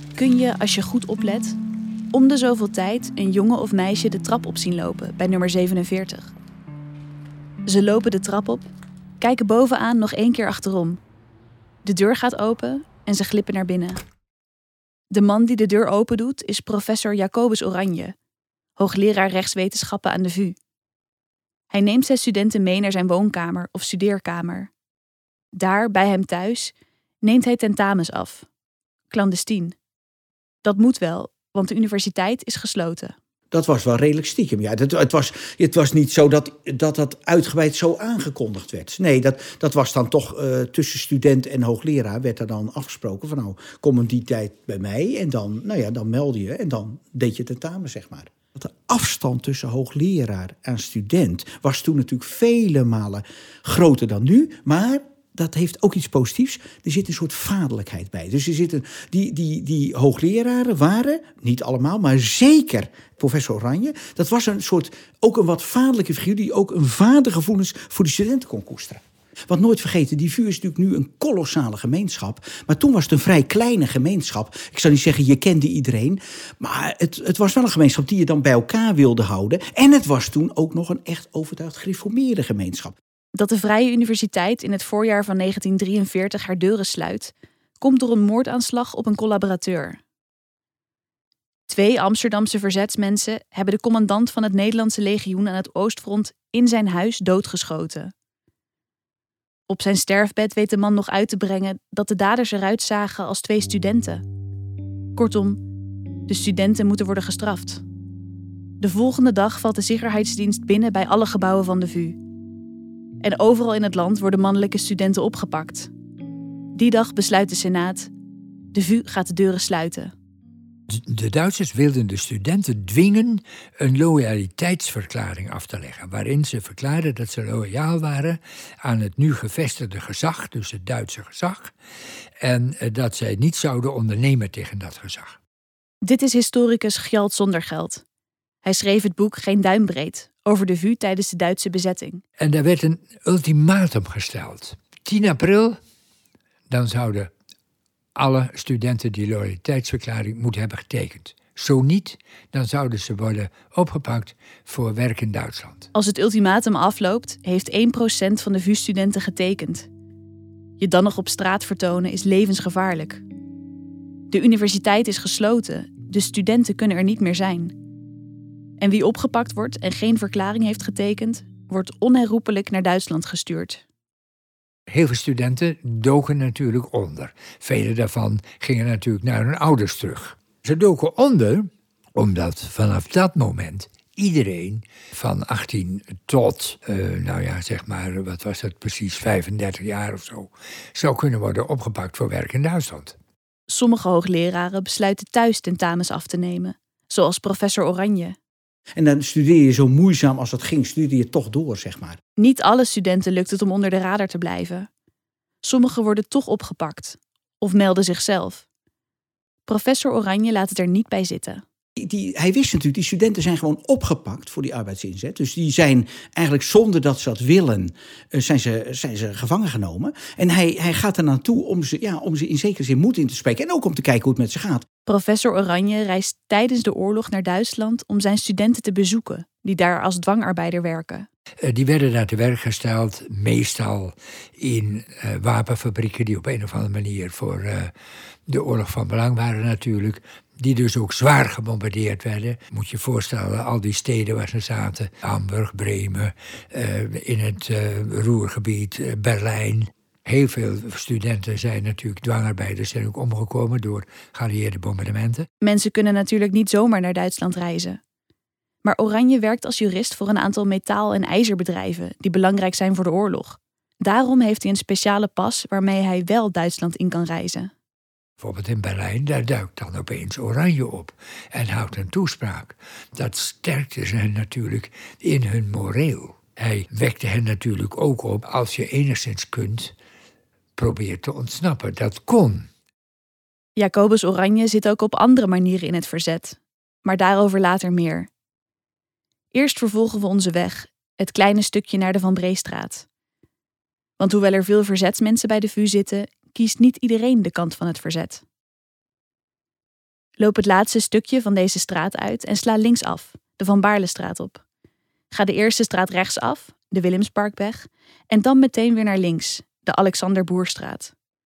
kun je, als je goed oplet, om de zoveel tijd een jongen of meisje de trap op zien lopen bij nummer 47. Ze lopen de trap op, kijken bovenaan nog één keer achterom. De deur gaat open en ze glippen naar binnen. De man die de deur open doet is professor Jacobus Oranje, hoogleraar rechtswetenschappen aan de VU. Hij neemt zijn studenten mee naar zijn woonkamer of studeerkamer. Daar, bij hem thuis, neemt hij tentamens af. Clandestien. Dat moet wel, want de universiteit is gesloten. Dat was wel redelijk stiekem. Ja, het, het, was, het was niet zo dat, dat dat uitgebreid zo aangekondigd werd. Nee, dat, dat was dan toch uh, tussen student en hoogleraar werd er dan afgesproken van nou, kom een die tijd bij mij en dan, nou ja, dan meld je en dan deed je tentamen, zeg maar. De afstand tussen hoogleraar en student was toen natuurlijk vele malen groter dan nu. Maar dat heeft ook iets positiefs. Er zit een soort vaderlijkheid bij. Dus er zitten, die, die, die hoogleraren waren, niet allemaal, maar zeker professor Oranje. Dat was een soort, ook een wat vaderlijke figuur... die ook een vadergevoelens voor de studenten kon koesteren. Want nooit vergeten, die VU is natuurlijk nu een kolossale gemeenschap. Maar toen was het een vrij kleine gemeenschap. Ik zou niet zeggen, je kende iedereen. Maar het, het was wel een gemeenschap die je dan bij elkaar wilde houden. En het was toen ook nog een echt overtuigd gereformeerde gemeenschap. Dat de Vrije Universiteit in het voorjaar van 1943 haar deuren sluit, komt door een moordaanslag op een collaborateur. Twee Amsterdamse verzetsmensen hebben de commandant van het Nederlandse legioen aan het Oostfront in zijn huis doodgeschoten. Op zijn sterfbed weet de man nog uit te brengen dat de daders eruit zagen als twee studenten. Kortom, de studenten moeten worden gestraft. De volgende dag valt de zekerheidsdienst binnen bij alle gebouwen van de VU. En overal in het land worden mannelijke studenten opgepakt. Die dag besluit de Senaat: de VU gaat de deuren sluiten. De Duitsers wilden de studenten dwingen een loyaliteitsverklaring af te leggen, waarin ze verklaarden dat ze loyaal waren aan het nu gevestigde gezag, dus het Duitse gezag, en eh, dat zij niet zouden ondernemen tegen dat gezag. Dit is historicus Gjalt Zondergeld. Hij schreef het boek Geen Duimbreed over de VU tijdens de Duitse bezetting. En daar werd een ultimatum gesteld. 10 april, dan zouden alle studenten die loyaliteitsverklaring moeten hebben getekend. Zo niet, dan zouden ze worden opgepakt voor werk in Duitsland. Als het ultimatum afloopt, heeft 1% van de VU-studenten getekend. Je dan nog op straat vertonen is levensgevaarlijk. De universiteit is gesloten, de studenten kunnen er niet meer zijn. En wie opgepakt wordt en geen verklaring heeft getekend, wordt onherroepelijk naar Duitsland gestuurd. Heel veel studenten doken natuurlijk onder. Vele daarvan gingen natuurlijk naar hun ouders terug. Ze doken onder omdat vanaf dat moment iedereen van 18 tot, uh, nou ja, zeg maar, wat was het precies, 35 jaar of zo, zou kunnen worden opgepakt voor werk in Duitsland. Sommige hoogleraren besluiten thuis tentamens af te nemen, zoals professor Oranje. En dan studeer je zo moeizaam als dat ging, studeer je toch door, zeg maar. Niet alle studenten lukt het om onder de radar te blijven. Sommigen worden toch opgepakt of melden zichzelf. Professor Oranje laat het er niet bij zitten. Die, hij wist natuurlijk, die studenten zijn gewoon opgepakt voor die arbeidsinzet. Dus die zijn eigenlijk zonder dat ze dat willen, eh, zijn ze, zijn ze gevangen genomen. En hij, hij gaat er naartoe om ze, ja, om ze in zekere zin moed in te spreken. En ook om te kijken hoe het met ze gaat. Professor Oranje reist tijdens de oorlog naar Duitsland om zijn studenten te bezoeken, die daar als dwangarbeider werken. Eh, die werden daar te werk gesteld, meestal in uh, wapenfabrieken die op een of andere manier voor uh, de oorlog van belang waren natuurlijk. Die dus ook zwaar gebombardeerd werden. Moet je je voorstellen, al die steden waar ze zaten. Hamburg, Bremen, in het Roergebied, Berlijn. Heel veel studenten zijn natuurlijk dwangarbeiders zijn ook omgekomen door geallieerde bombardementen. Mensen kunnen natuurlijk niet zomaar naar Duitsland reizen. Maar Oranje werkt als jurist voor een aantal metaal- en ijzerbedrijven die belangrijk zijn voor de oorlog. Daarom heeft hij een speciale pas waarmee hij wel Duitsland in kan reizen. Bijvoorbeeld in Berlijn, daar duikt dan opeens Oranje op en houdt een toespraak. Dat sterkte ze natuurlijk in hun moreel. Hij wekte hen natuurlijk ook op als je enigszins kunt, probeer te ontsnappen. Dat kon. Jacobus Oranje zit ook op andere manieren in het verzet. Maar daarover later meer. Eerst vervolgen we onze weg, het kleine stukje naar de Van Breestraat. Want hoewel er veel verzetsmensen bij de VU zitten, kiest niet iedereen de kant van het verzet. Loop het laatste stukje van deze straat uit en sla linksaf, de Van Baarlestraat op. Ga de eerste straat rechtsaf, de Willemsparkweg, en dan meteen weer naar links, de Alexander Boerstraat.